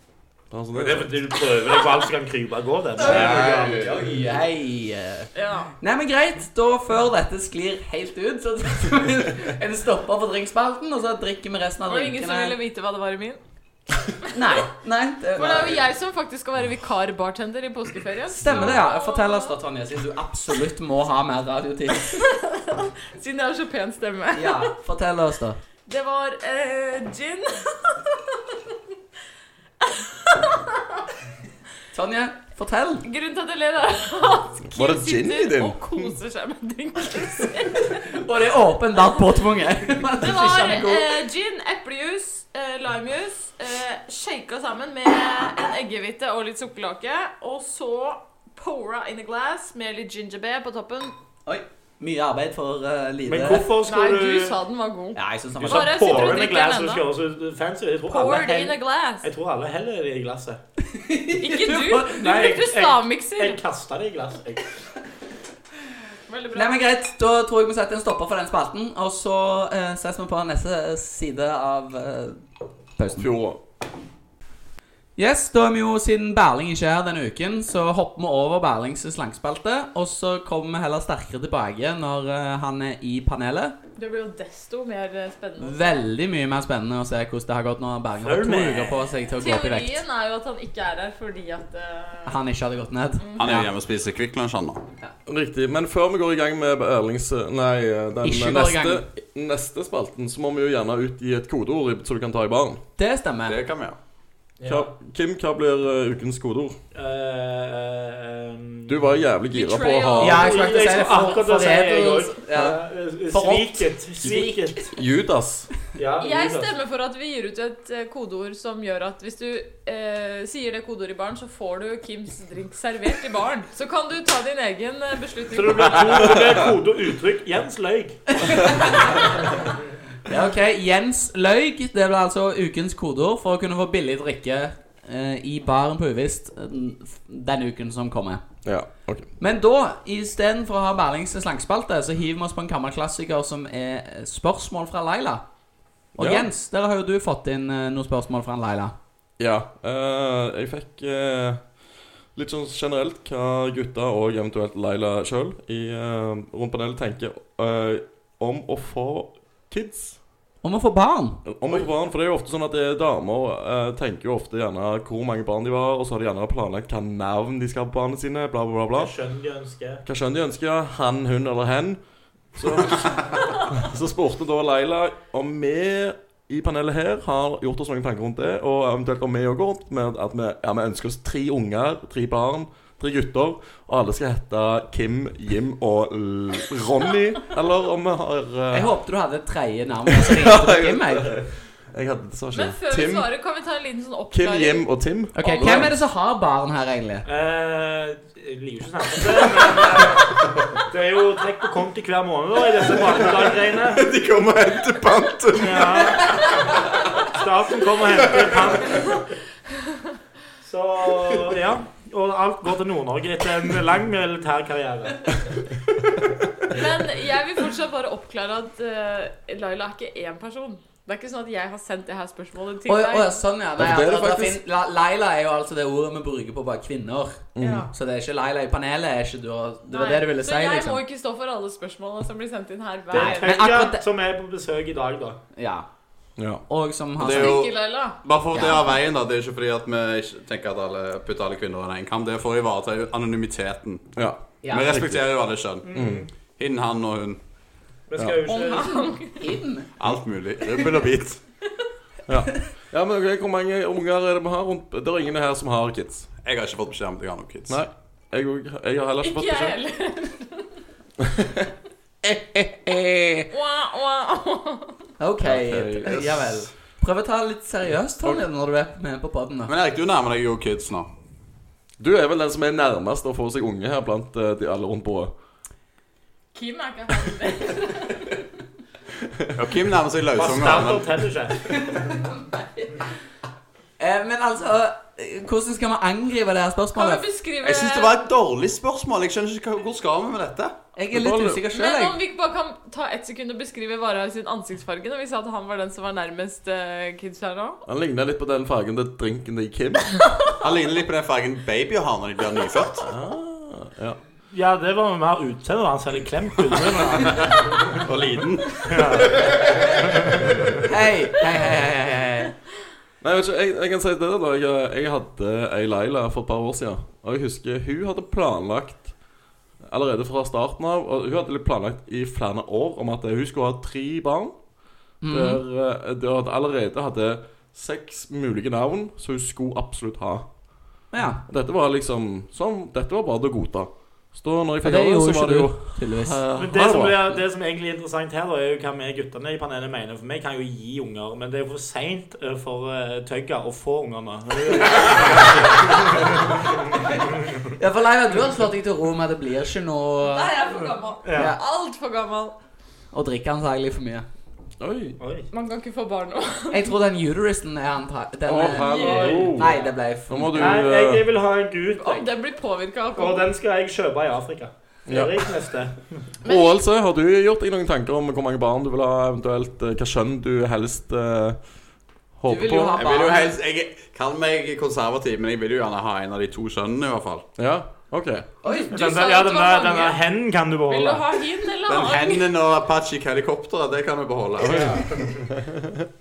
Bare sånn Det er det. fordi du prøver deg på alt som kan krype av gårde. Nei. Ja. Nei, men greit. Da før dette sklir helt ut, så tar vi en stopper på drinkspalten, og så drikker vi resten av Og ingen som ville drinkene. vite hva det var i min. Nei. nei det, For det er jo jeg som faktisk skal være vikarbartender i påskeferien. Stemmer det, ja. Fortell oss da, Tonje, siden du absolutt må ha mer radiotid. Siden jeg har så pen stemme. Ja, fortell oss da. Det var eh, gin. Tonje, fortell. Grunnen til at jeg ler, er at Var Kim det gin i sitter din? og koser seg med drinken sin. Og det er åpenbart påtvunget. Det var eh, gin, eplejus, eh, limejus, eh, shaka sammen med en eggehvite og litt sukkerlake. Og så pora in a glass med litt gingerbær på toppen. Oi, mye arbeid for uh, Line. Men hvorfor Nei, skulle du du sa den var god. Ja, jeg synes han Du var sa Bare sitter og pour in a drikker glass den og skal høres ut fancy. Jeg tror alle Poured in a heller- glass. jeg tror alle heller det i glasset. Ikke du. Du Nei, jeg- brukte stavmikser. Jeg kasta det i glasset. Jeg- Veldig Nei, bra. men greit, da tror jeg vi setter en stopper for den spalten, og så eh, ses vi på neste side av eh, pausen. Fjorda. Yes, da er vi jo, siden Berling ikke er her denne uken, så hopper vi over Berlings slangspalte, og så kommer vi heller sterkere tilbake når eh, han er i panelet. Det blir jo desto mer eh, spennende. Veldig mye mer spennende å se hvordan det har gått når Berling har Følg hatt to med. uker på seg til å gå opp i vekt. Teorien er jo at han ikke er her fordi at eh, Han ikke hadde gått ned. Han er jo hjemme og spiser Kvikk Lunsj, han nå. Riktig. Men før vi går i gang med Erlings Nei, den Ikke går i neste, neste spalten, så må vi jo gjerne utgi et kodeord så du kan ta i baren. Det stemmer. Det kan vi gjøre. Hva- Kim, hva blir eh, ukens kodeord? Eh, um, Du var jævlig gira på å ha Ja, jeg skulle akkurat si det. For- akkurat si det, jeg forrædelse. også. Ja. Eh, Forrådt. Sviket. Sviket. Judas. Ja, Jeg Judas. stemmer for at vi gir ut et eh, kodeord som gjør at hvis du eh, sier det kodeordet i baren, så får du Kims drink servert i baren. Så kan du ta din egen Så eh, det beslutning. blir to det blir kode og uttrykk. Jens løy. Ja, ok, Jens Løyg, det blir altså ukens kodeord for å kunne få billig drikke eh, i baren på Uvisst eh, den uken som kommer. Ja, ok. Men da, istedenfor å ha Berlings slangspalte, så hiver vi oss på en gammel klassiker som er spørsmål fra Laila. Og Ja. Jens, der har jo du fått inn eh, noen spørsmål fra en Laila. Ja. eh, jeg fikk eh, litt sånn generelt hva gutta og eventuelt Laila sjøl i eh, rundt panelet tenker eh, om å få kids. Om å få barn. Om å få barn, for det er jo ofte sånn at det er damer eh, tenker jo ofte gjerne hvor mange barn de var, og så har de gjerne planlagt hva navn de skal ha på barna sine, bla, bla, bla. bla. Skjønn de ønsker. Hva skjønn de ønsker, ja. han, hun eller hen. Så, så spurte da Leila om vi i panelet her har gjort oss noen tanker rundt det, og eventuelt om vi òg går rundt med at vi, ja, vi ønsker oss tre unger, tre barn, tre gutter, og alle skal hete Kim, Jim og L- Ronny, eller om vi har eh, Jeg håpte du hadde et tredje navn. og så ringte du Kim, jeg. Jeg hadde det så Men ikke. før vi Tim, svarer, kan vi ta en liten sånn Kim, oppklaring. Jim og Tim. Ok, Hvem er det som har barn her, egentlig? Eh, jeg liker jo ikke å snakke om det, men eh, det er jo trekk på konti hver måned da, i disse barnedaggreiene. De kommer og henter panten. Ja. Staten kommer og henter pant. Så ja. Og alt går til Nord-Norge etter en lang militær karriere. Men jeg vil fortsatt bare oppklare at eh, Laila er ikke én person. Det er ikke sånn at jeg har sendt det her spørsmålet til Oi, deg. oi, sånn, ja. Nei, Ja, for det er det altså, det faktisk. fin- La- Laila er jo altså det ordet vi bruker på bare kvinner. Ja. Så det er ikke Laila i panelet. Er ikke du, og- Mm. det var Nei, det du ville si, Så jeg liksom. må ikke stå for alle spørsmålene som blir sendt inn her Det hver er men Tøya akkurat det- som er på besøk i dag, da. Ja. Ja. Og som har Det er jo- Ikke Laila. Bare for det av veien, da. Det er ikke fordi at vi ikke tenker at alle putter alle kvinner under en kam. Det er for å ivareta anonymiteten. ja. Ja. Vi respekterer jo alle kjønn. Hin, han og hun. Vi skal jo ikke Inn. Alt mulig. Rubbel og bit. ja, men ok, Hvor mange unger er det vi har rundt Det er ingen her som har kids. Jeg har ikke fått beskjed om at jeg har noen kids. Nei. Jeg, og- jeg har heller ikke fått Ikke jeg beskjed. heller. Eh, Wow, wow. Ok, Ok, ja vel. Prøv å ta det litt seriøst Tonje, når du er med på podden. Da. Men Erik, du nærmer deg jo kids nå. Du er vel den som er nærmest å få seg unge her blant eh, de alle rundt bordet. Kim er ikke her. Og Kim nærmer seg sånn løsunger. Bastarder men- teller ikke. Eh, men altså, eh, hvordan skal vi angrive det her Kan spørsmålet? vi beskrive Jeg syns det var et dårlig spørsmål. Jeg skjønner ikke hva- Hvor skal vi med dette? Jeg er litt usikker sjøl, Men om jeg. vi bare kan ta ett sekund og beskrive Varhaug sin ansiktsfarge når vi sa at han var den som var nærmest uh, kids her nå? Han ligner litt på den fargen til drinken til Kim. Han ligner litt på den fargen babyer har når de blir nyfødt. Ja, det var mer utseendet hans, eller klemt under. Og liten. Hei, hei, hei, hei, hei. Nei, vet ikke, jeg, jeg kan si det da jeg, jeg hadde ei Laila for et par år siden. Og jeg husker hun hadde planlagt allerede fra starten av Og hun hadde litt planlagt i flere år om at hun skulle ha tre barn. Mhm. Der, eh, der hun allerede hadde seks mulige navn som hun skulle absolutt ha. Ja, Dette var liksom sånn, Dette var bare til å godta. Så da når jeg og fikk det høre, gjorde så ikke var det du, jo tydeligvis. eh, Men ha det som, bra. er, det som egentlig er interessant her, da, er jo hva vi guttene i panelet mener. For vi kan jo gi unger, men det er jo for seint for eh, Tøgga å få ungene. Ja, for Leila, du har slått deg til ro med at det blir ikke noe Nei, jeg er for gammel. Ja. Altfor gammel. å drikke antagelig for mye. Oi. Oi. Man kan ikke få barn nå. Jeg tror den uterusen er antagelig Å, hallo. Nei, det ble Nå må for du Nei, jeg, jeg eh, vil ha en gut, Om jeg. den blir påvirka av og alkohol. den skal jeg kjøpe i Afrika. Ja. Erik neste. Roald, altså, har du gjort deg noen tanker om hvor mange barn du vil ha, eventuelt eh, hva skjønn du helst eh, Du håper vil jo på? ha- Jeg vil jo helst Jeg kan meg konservativ, men jeg vil jo gjerne ha en av de to skjønnene, i hvert fall. Ja, OK. Oi, du Den sa der, ja, at det den var der, mange. den der hen kan du Vil du beholde. ha hin eller Den han? henden og Apache-helikopteret, det kan vi beholde.